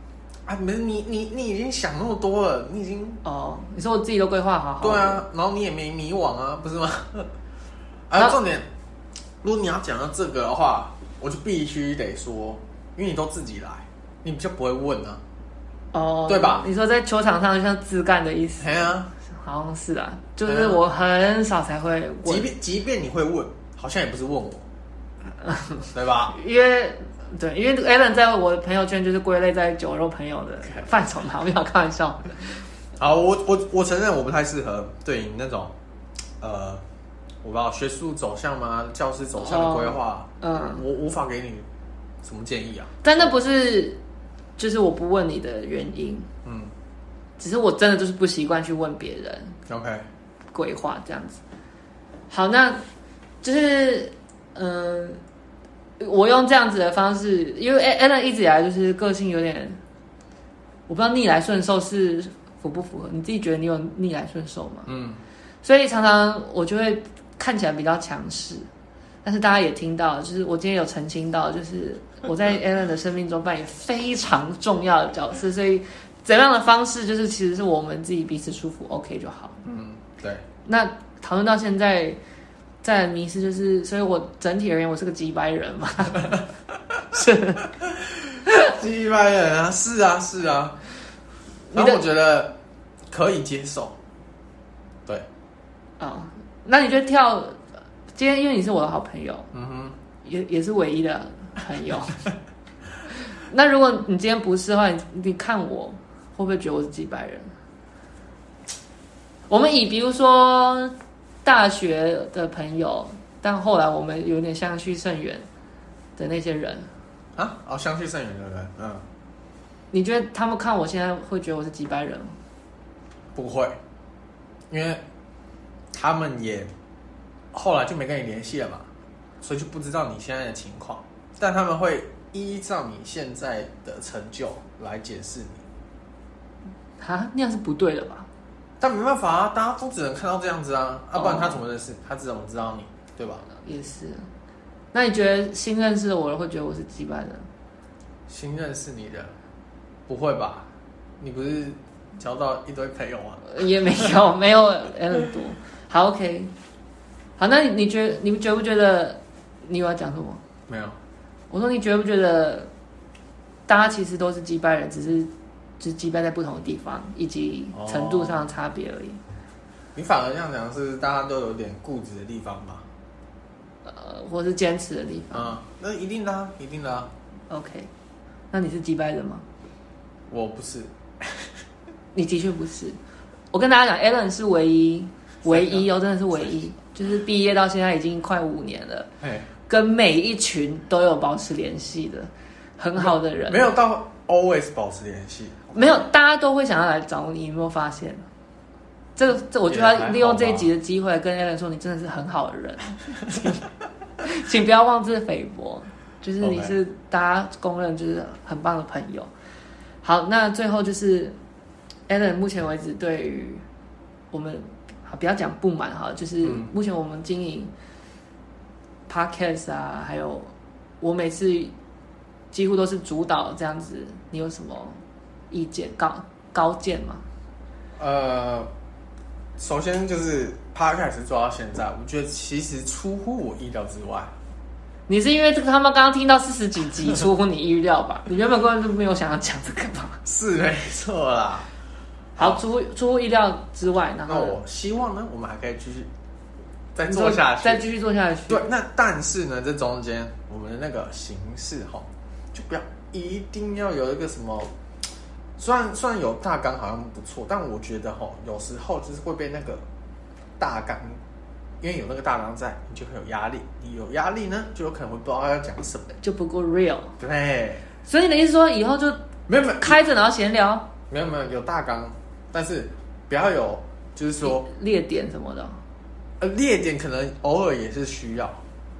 啊，没你你你已经想那么多了，你已经哦，你说我自己都规划好好。对，啊，然后你也没迷惘啊，不 是吗？那啊，重点，如果你要讲到这个的话，我就必须得说，因为你都自己来，你比较不会问啊。哦，对吧你说在球场上就像自干的意思，哎啊，好像是啊，就对是啊我很少才会即问，便即便你会问，好像也不是问我， 对吧？因为。对，因为 Alan 在我的朋友圈就是归类在酒肉朋友的范畴嘛，我没有开玩笑。好，我我我承认我不太适合对你那种，呃，我不知道学术走向吗？教师走向的规划，哦嗯我无法给你什么建议啊。但那不是就是我不问你的原因，嗯只是我真的就是不习惯去问别人，OK，规划这样子。好，那就是嗯、我用这样子的方式，因为 a l a n 一直以来就是个性有点，我不知道逆来顺受是符不符合，你自己觉得你有逆来顺受吗？嗯，所以常常我就会看起来比较强势，但是大家也听到，就是我今天有澄清到，就是我在 Alan 的生命中扮演非常重要的角色，所以怎样的方式就是其实是我们自己彼此舒服，OK 就好。嗯，对，那讨论到现在，在迷失就是，所以我整体而言我是个几百人嘛，是一般人啊，是啊，是啊。你然的后我觉得可以接受，对，啊、那你就跳，今天因为你是我的好朋友，嗯哼，也也是唯一的朋友。 那如果你今天不是的话，你你看我会不会觉得我是几百人？我们以比如说大学的朋友，但后来我们有点像去甚远的那些人，啊，哦，相去甚远，对不对？嗯，你觉得他们看我现在会觉得我是几百人吗？不会，因为他们也后来就没跟你联系了嘛，所以就不知道你现在的情况，但他们会依照你现在的成就来解释你，啊，那样是不对的吧？但没办法啊，大家都只能看到这样子啊，啊，不然哦他怎么认识？他怎么知道你？对吧？也是。那你觉得新认识的我会觉得我是几百人？新认识你的，不会吧？你不是交到一堆朋友吗？呃也没有，没有 Alan 多。好，OK，好，那你你觉得你觉不觉得你有要讲什么？没有，我说你觉不觉得大家其实都是击败人，只是只击败在不同的地方以及程度上的差别而已。你反而这样讲是大家都有点固执的地方吧？呃，或是坚持的地方。啊、那一定的、啊，一定的、啊， OK，那你是击败人吗？我不是。你的确不是。我跟大家讲，Alan 是唯一，唯一哦，真的是唯一，就是毕业到现在已经快五年了。嘿跟每一群都有保持联系的很好的人，没有到 always 保持联系，没有，大家都会想要来找你，有没有发现？这个这，我就要利用这一集的机会跟 Alan 说，你真的是很好的人， 请请不要妄自菲薄，就是你 OK 是大家公认就是很棒的朋友。好，那最后就是 Alan 目前为止对于我们，好不要讲不满哈，就是嗯目前我们经营 Podcast 啊，还有我每次几乎都是主导这样子，你有什么意见高高见吗？呃，首先就是 podcast 做到现在，我觉得其实出乎我意料之外。你是因为这个他们刚刚听到四十几集出乎你预料 吧？你原本根本就没有想要讲这个吧？是没错啦。好，出乎出乎意料之外，然那后我希望呢，我们还可以继续再你做说下去。再继续做下去。对，那但是呢，这中间我们的那个形式哈，就不要一定要有一个什么，虽然虽然有大纲好像不错，但我觉得哈，有时候就是会被那个大纲，因为有那个大纲在，你就会有压力，你有压力呢，就有可能会不知道要讲什么。就不够 real。对，所以你的意思说以后就没有没有开着然后闲聊没有没有有大纲，但是不要有就是说列点什么的，呃列点，可能偶尔也是需要。